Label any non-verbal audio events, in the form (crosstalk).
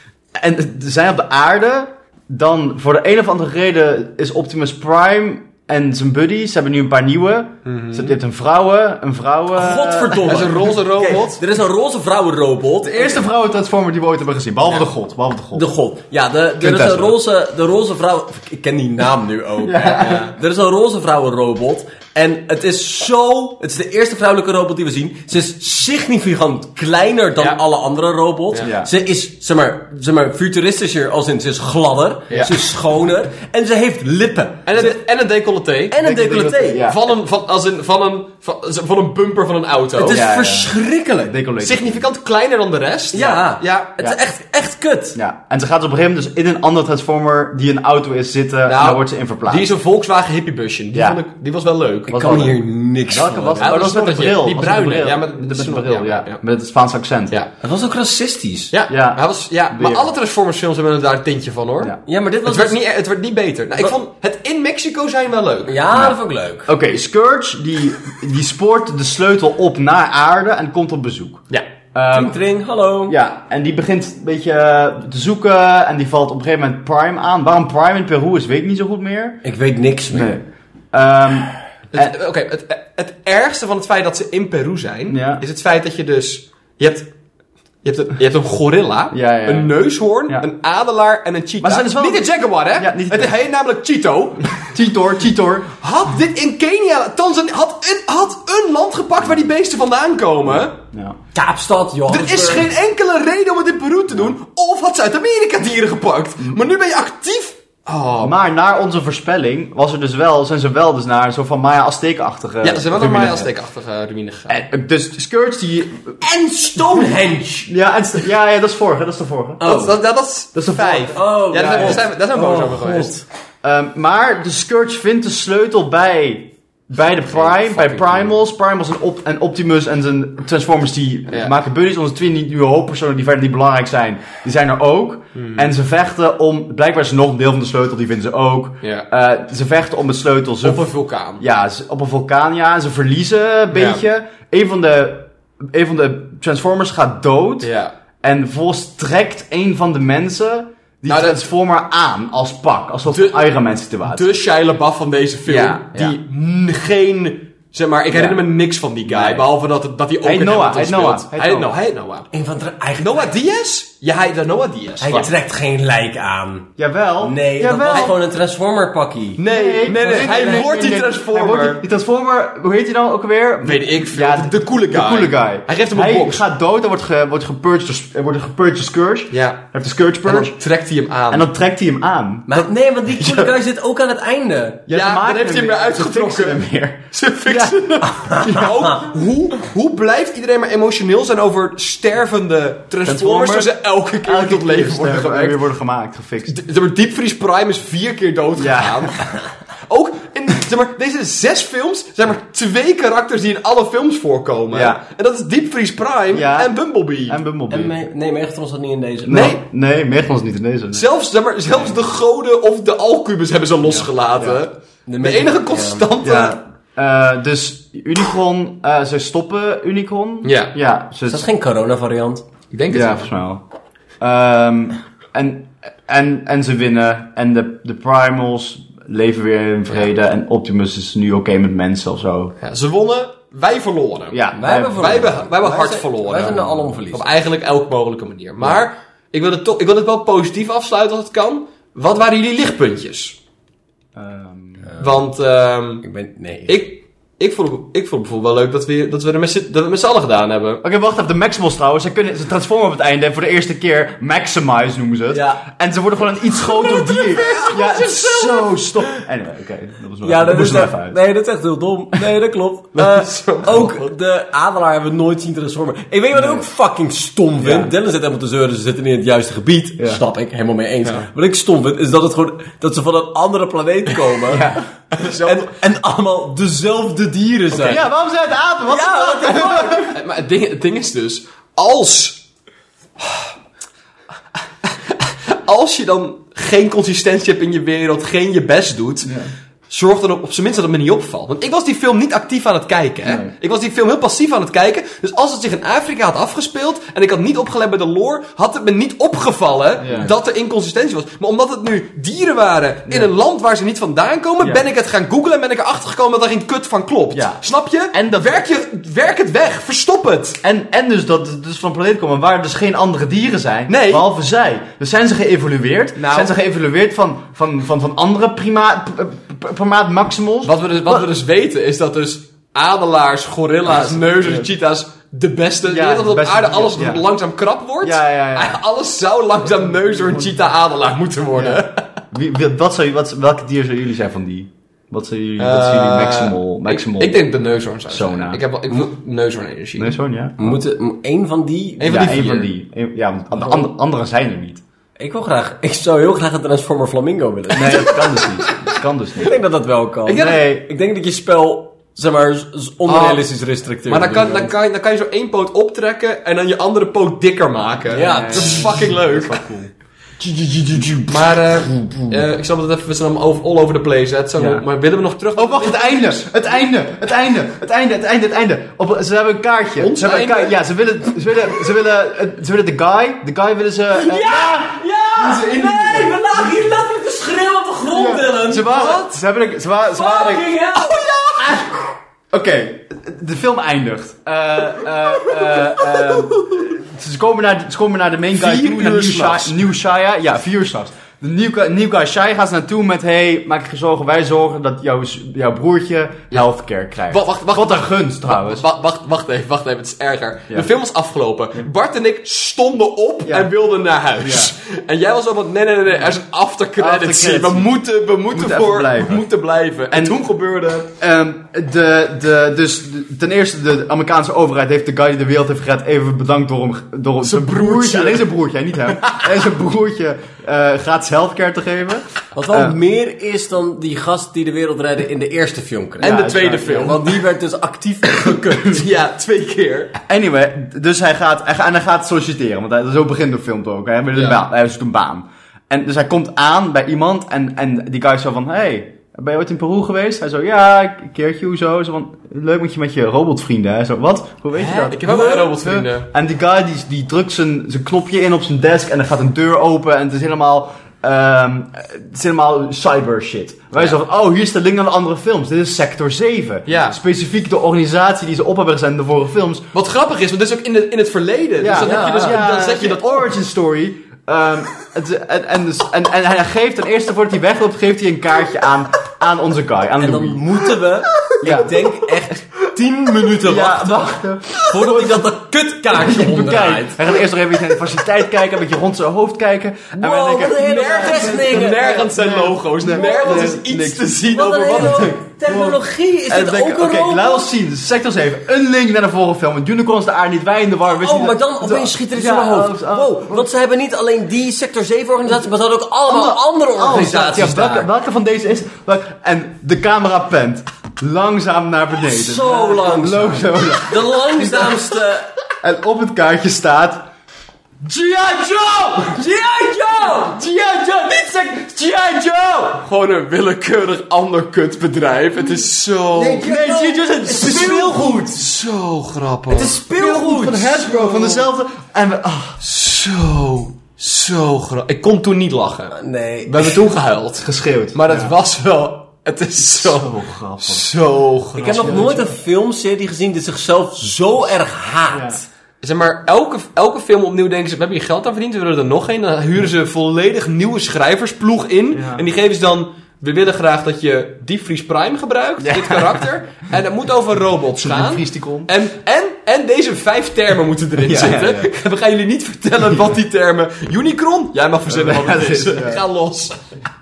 (laughs) en ze zijn op de aarde, dan voor de een of andere reden is Optimus Prime en zijn buddies, ze hebben nu een paar nieuwe. Mhm. Ze hebben je hebt een vrouwen, een vrouwen... Godverdomme. Eh, Hij is een roze robot. Oké, er is een roze vrouwenrobot. De eerste vrouwen-transformer die we ooit hebben gezien, behalve de god, behalve de god. De god. Ja, de, er is Tesla. een roze, de roze vrouw. Ik ken die naam nu ook. hè. Er is een roze vrouwenrobot. En het is zo. Het is de eerste vrouwelijke robot die we zien. Ze is significant kleiner dan alle andere robots. Ja. Ze is, zeg maar, zeg maar, futuristischer als in ze is gladder. Ze is schoner. En ze heeft lippen. En een, en een decolleté. En een decolleté. ja. Van, een, van, als een, van, een, van, van een bumper van een auto. Het is Ja, ja. verschrikkelijk. Decolleté. Significant kleiner dan de rest. Ja. Nou, ja. Het is echt, echt kut. Ja, en ze gaat op een gegeven moment dus in een andere Transformer die een auto is zitten en daar wordt ze in verplaatst. Nou, Die is een Volkswagen hippiebusje. Die, Ja. vond ik, die was wel leuk. Ik Wat kan wel hier niks Welke van. was Ja, het? Oh, dat dat was is met een dat je- bril. die was met een bruine. bril. Ja, maar- met een ja, bril, ja. ja. Met het Spaans accent. Ja. Het was ook racistisch. Ja, Ja. Hij was, ja. maar Weer. alle Transformers films hebben daar een tintje van hoor. Ja. Ja, maar dit was. Het, werd dus- niet, het werd niet beter. Nou, ik Wa- vond het in Mexico zijn wel leuk. Ja, dat vond ik leuk. Oké, Scourge die, die spoort de sleutel op naar aarde en komt op bezoek. Ja. Ehm, Tring, tring, hallo. ja, en die begint een beetje eh, te zoeken en die valt op een gegeven moment Prime aan. Waarom Prime in Peru is, weet ik niet zo goed meer. Ik weet niks meer. Ehm, Het- Oké, het, eh, het ergste van het feit dat ze in Peru zijn, Ja. is het feit dat je dus... Je hebt, je hebt, een, je hebt een (laughs) gorilla, Ja, ja. een neushoorn, Ja. een adelaar en een cheetah. Maar ze zijn dus wel- Niet een jaguar, hè? Ja, niet een het jaguar. heet namelijk (laughs) Cheeto. Titor, Titor. Had dit in Kenia... Tanzania, had een, had een land gepakt waar die beesten vandaan komen. Ja. Kaapstad, Johannesburg. Er is geen eh, enkele reden om het in Peru te doen. Of had Zuid-Amerika dieren gepakt. Maar nu ben je actief... Oh, Maar naar onze voorspelling was er dus wel, zijn ze wel dus naar een soort van Maya-Azteek-achtige... ja, ze zijn wel naar ruïne. Maya-Azteek-achtige ruïne gegaan. En, eh, Dus Scourge die... En Stonehenge. Ja, en st- ja, ja, dat is vorige, dat is de vorige. Dat, dat, Eh, dat, is Dat is de vijf. vorige. Oh, ja, daar zijn- daar God. zijn, we- daar zijn we boos Oh, over geweest. Ehm, maar de Scourge vindt de sleutel bij, bij de Prime, bij Primals. Primals en, Op- en Optimus en zijn Transformers die Ja. maken buddies. Onze twee niet- nieuwe hoofdpersonen die verder niet belangrijk zijn, die zijn er ook. Hmm. En ze vechten om... Blijkbaar is er nog een deel van de sleutel, die vinden ze ook. Ja. Eh, ze vechten om de sleutel. Ze Op een vulkaan. Ja, ze- op een vulkaan, ja. En ze verliezen een beetje. Een, van de, een van de Transformers gaat dood. Ja. En vervolgens trekt een van de mensen die Nou, dat- Transformer aan als pak. Als dat De- Iron Man situatie. de Shia LaBeouf van deze film. Ja, ja. die n- geen... Zeg maar, ik herinner me niks van die guy. Behalve dat, het- dat hij ook Hij in Noah, Hamilton hij Noah, speelt. hij Hij heet Noah. Noah. Hij heet Noah. Een van de eigen... Noah Diaz? Ja, hij heet Noah Diaz. Hij Fuck. trekt geen lijk aan. Jawel. Nee, dat Jawel. was gewoon een Transformer pakkie. Nee, nee, nee, hij wordt die Transformer. Hij wordt die, die Transformer, hoe heet hij nou ook alweer? Weet ik veel. Ja, de, de coole guy. De coole guy. Hij geeft hem een hij box. gaat dood, hij wordt, ge, wordt gepurged door Sc- hij wordt gepurged door Scourge. Hij Ja. heeft de Scourge En Purge. dan trekt hij hem aan. en dan trekt hij hem aan. Maar nee, want (laughs) die coole guy zit ook aan het einde. Ja, dan heeft hij hem weer uitgetrokken. Ze fixen hem weer. Ze fixen (laughs) hem. Maar ook, hoe, hoe blijft iedereen maar emotioneel zijn over stervende Transformers... Transformers. terwijl ze elke keer tot leven worden Sterven en gewekt? weer worden gemaakt, gefixt. D- zeg maar, Diepvries Prime is vier keer dood Ja. gegaan. Ook in zeg maar, deze zes films zijn maar twee karakters die in alle films voorkomen. Ja. En dat is Diepvries Prime Ja. en Bumblebee. En Bumblebee. En me- nee, Megatron zat niet in deze. Oh, nee, nee, Megatron is niet in deze. nee. Zelfs, zeg maar, zelfs de goden of de alcubus hebben ze losgelaten. De, mensen- enige constante... Ja. Eh, dus Unicron, eh, ze stoppen Unicron. Ja. Ja, ze, Is dat geen corona-variant? Ik denk ja volgens mij wel. Ehm, en, en, en ze winnen. En de, de Primals leven weer in vrede. En Optimus is nu oké met mensen of zo. Ja, ze wonnen, wij verloren. Ja, Wij hebben, Wij hebben, wij hebben hard zijn- verloren. Wij zijn de alom Op verliezen. eigenlijk elk mogelijke manier. Maar ik, wil het toch, ik wil het wel positief afsluiten als het kan. Wat waren jullie lichtpuntjes? ehm, Want ehm, Ik ben... Nee. ik, ik, vond, ik vond het bijvoorbeeld wel leuk dat we, dat we, er met, z'n- dat we het met z'n allen gedaan hebben. Oké, wacht even. De Maximals trouwens. Ze, kunnen, ze transformen op het einde. En voor de eerste keer Maximize noemen ze het. Ja. En ze worden gewoon een iets groter dier. Ja, het is zo stom. Anyway, oké. dat was wel Ja, dat moest is er echt, even uit. nee, dat is echt heel dom. Nee, (laughs) dat klopt. Eh, ook de adelaar hebben we nooit zien transformen. Ik weet wat ik ook fucking stom vind. Dylan zit helemaal te zeuren, ze zitten niet in het juiste gebied. Snap ik, helemaal mee eens. Wat ik stom vind, is dat, het gewoon, dat ze van een andere planeet (laughs) komen. en, en allemaal dezelfde dieren zijn. Ja, waarom zijn het apen? Wat Ja, is wat de fuck? Eh, Maar het ding, het ding is dus, als... (laughs) Als je dan geen consistentie hebt in je wereld, geen je best doet... Zorg dan op, op zijn minst dat het me niet opvalt. Want ik was die film niet actief aan het kijken. Hè? Ik was die film heel passief aan het kijken. Dus als het zich in Afrika had afgespeeld en ik had niet opgelet bij de lore, had het me niet opgevallen dat er inconsistentie was. Maar omdat het nu dieren waren in een land waar ze niet vandaan komen, ben ik het gaan googlen en ben ik erachter gekomen dat daar geen kut van klopt. Ja. Snap je? En dat- werk, je, werk het weg, verstop (laughs) het. En, en dus dat het dus van een planeet komen waar dus geen andere dieren zijn, Nee. behalve zij. Dus zijn ze geëvolueerd? Nou. Zijn ze geëvolueerd van, van, van, van andere prima, p- p- primaat maximals? Wat we, dus, wat we dus weten is dat dus adelaars, gorilla's, neuzen, cheetahs de beste... Ja, Ja, dat de op beste aarde dieren, alles ja. langzaam krap wordt. Ja, ja, ja. (laughs) Alles zou langzaam neuzen, een cheetah, adelaar moeten worden. Wie, wie- wat zou, je- wat, welke dier zou jullie zijn van die? Wat zijn jullie, wat zijn jullie Eh, maximal? maximal? Ik, ik denk de neushoorn zou Sona. zijn. Ik heb wel, ik voel neushoorn-energie. Nee, zo'n ja. We moeten één van die... Eén van ja, die één vier. van die. Eén- ja, want de andere, andere zijn er niet. Ik wil graag... Ik zou heel graag een Transformer Flamingo (laughs) willen. Nee, dat kan dus niet. Dat kan dus (laughs) Ik niet. denk dat dat wel kan. Ik denk- Nee. Ik denk dat je spel, zeg maar, z- z- onrealistisch restricteert. Maar dan kan, dan, kan, dan kan je zo één poot optrekken en dan je andere poot dikker maken. Ja. Dat is fucking leuk. Maar eh, eh, ik snap dat even, we zijn allemaal over- all over the place. Hè. Het zijn Ja. wel- Maar willen we nog terug? Oh, wacht, het einde! Het einde! Het einde! Het einde! Het einde! Het einde! Op, ze hebben een kaartje. Ons ze hebben een einde? kaartje. Ja, ze willen, ze willen, ze willen, eh, ze willen de guy. De guy willen ze. eh, Ja! Nee, we lagen hier letterlijk te schreeuwen op de grond, Dylan. Ze waren, ze hebben, een- ze waren, ze waren. Fucking hell. Oké, de film eindigt. Eh, eh, eh, eh, ze, komen naar, de- ze komen naar de main guy Vier toe, naar uur Nieuw Shia, s'nachts. Nieuw Shia. Ja, vier uur s'nachts. De nieuw guy- nieuw guy Shia gaat ze naartoe met... hey, maak je geen zorgen, wij zorgen dat jouw, s- jouw broertje healthcare krijgt. Wa- wacht, wacht. Wat een gunst trouwens. Wa- wacht, wacht even, wacht even, het is erger. Ah, Ja. De film was afgelopen. Bart en ik stonden op Ja. en wilden naar huis. (laughs) En jij was al van, nee, nee, nee, nee, er is een aftercredit Aftercredit. scene. We moeten, we moeten, moeten voor, even blijven. we moeten blijven. En, En- toen gebeurde... Ehm, de, de, dus de- ten eerste, de Amerikaanse overheid heeft de guy die de wereld heeft gered even bedankt door, hem, door zijn broertje. Alleen zijn broertje, hè, niet (laughs) hem. alleen zijn broertje eh gratis healthcare te geven. Wat wel Eh. meer is dan die gast die de wereld redde in de eerste film kreeg. en Ja, de is tweede waar, film. Want die werd dus (laughs) actief gekund. Ja, twee keer. Anyway, d- dus hij gaat, hij, ga- en hij gaat solliciteren, want hij, zo begint de film toch ook. Hè? Hij, wil een baan, hij zoekt een baan. En dus hij komt aan bij iemand en, en die guy is zo van, hey, Ben je ooit in Peru geweest? Hij zo, ja, een keertje, hoezo? Zo van, leuk met je met je robotvrienden. Hij zo, wat? Hoe weet je dat? Ik heb ook een robotvrienden. En die guy die, die drukt zijn, zijn knopje in op zijn desk en dan gaat een deur open en het is helemaal, ehm, het is helemaal cyber shit. Wij zo van, oh, hier is de link naar de andere films. Dit is Sector 7. Ja. Specifiek de organisatie die ze op hebben gezet in de vorige films. Wat grappig is, want dit is ook in, de, in het verleden. dus dan, heb je dus, dan zet je dat op. origin story. ehm, het- en, en, dus, en, en hij geeft, ten eerste voordat hij wegloopt, geeft hij een kaartje aan, aan onze guy, aan En dan Louis. moeten we, Ja. ik denk echt 10 minuten Ja, wachten wachten. voordat ik dat, dat (laughs) kutkaartje Bekijk. omdraait. Hij gaat eerst nog even naar de faciliteit kijken, een beetje rond zijn hoofd kijken. En wij Wow, wat een hele rare dingen. Nergens zijn logo's. Nergens is iets te zien Wat een over wat het hele technologie. Is En dit we denken, ook een oké, laat robot? ons zien. Sector 7, een link naar de vorige film. Want Unicorns de aarde niet wij in de war. wist Oh, niet maar dat- dan opeens schiet er iets Ja, in mijn hoofd. oh, oh. Wow, want ze hebben niet alleen die Sector 7 organisatie, maar ze hadden ook allemaal andere Oh, organisaties ja, welke, daar. welke van deze is welke- En de camera pent langzaam naar beneden. Zo langzaam. Zo, zo. De langzaamste. En op het kaartje staat... G.I. Joe! Gewoon een willekeurig ander kutbedrijf. Het is zo... Nee, G.I. Joe is een speelgoed. Zo grappig. Het is speelgoed. Van Hasbro, van dezelfde... En we... ah, Zo... Zo grappig. Ik kon toen niet lachen. We Nee. hebben (laughs) toen gehuild. geschreeuwd. Maar dat was wel... Het is zo... Zo grappig. Zo Ik heb nog nooit een filmserie gezien die zichzelf zo erg haat. Zeg maar, elke, elke film opnieuw denken ze, we hebben hier geld aan verdiend, we willen er nog een. Dan huren ze een volledig nieuwe schrijversploeg in. Ja. En die geven ze dan, we willen graag dat je Diepvries Prime gebruikt, dit karakter. En het moet over robots gaan. Vriesticon. En, en, en deze vijf termen moeten erin zitten. (laughs) We gaan jullie niet vertellen wat die termen... Unicron? Jij mag verzinnen wat het Ja, is. dit, ja. Ga los.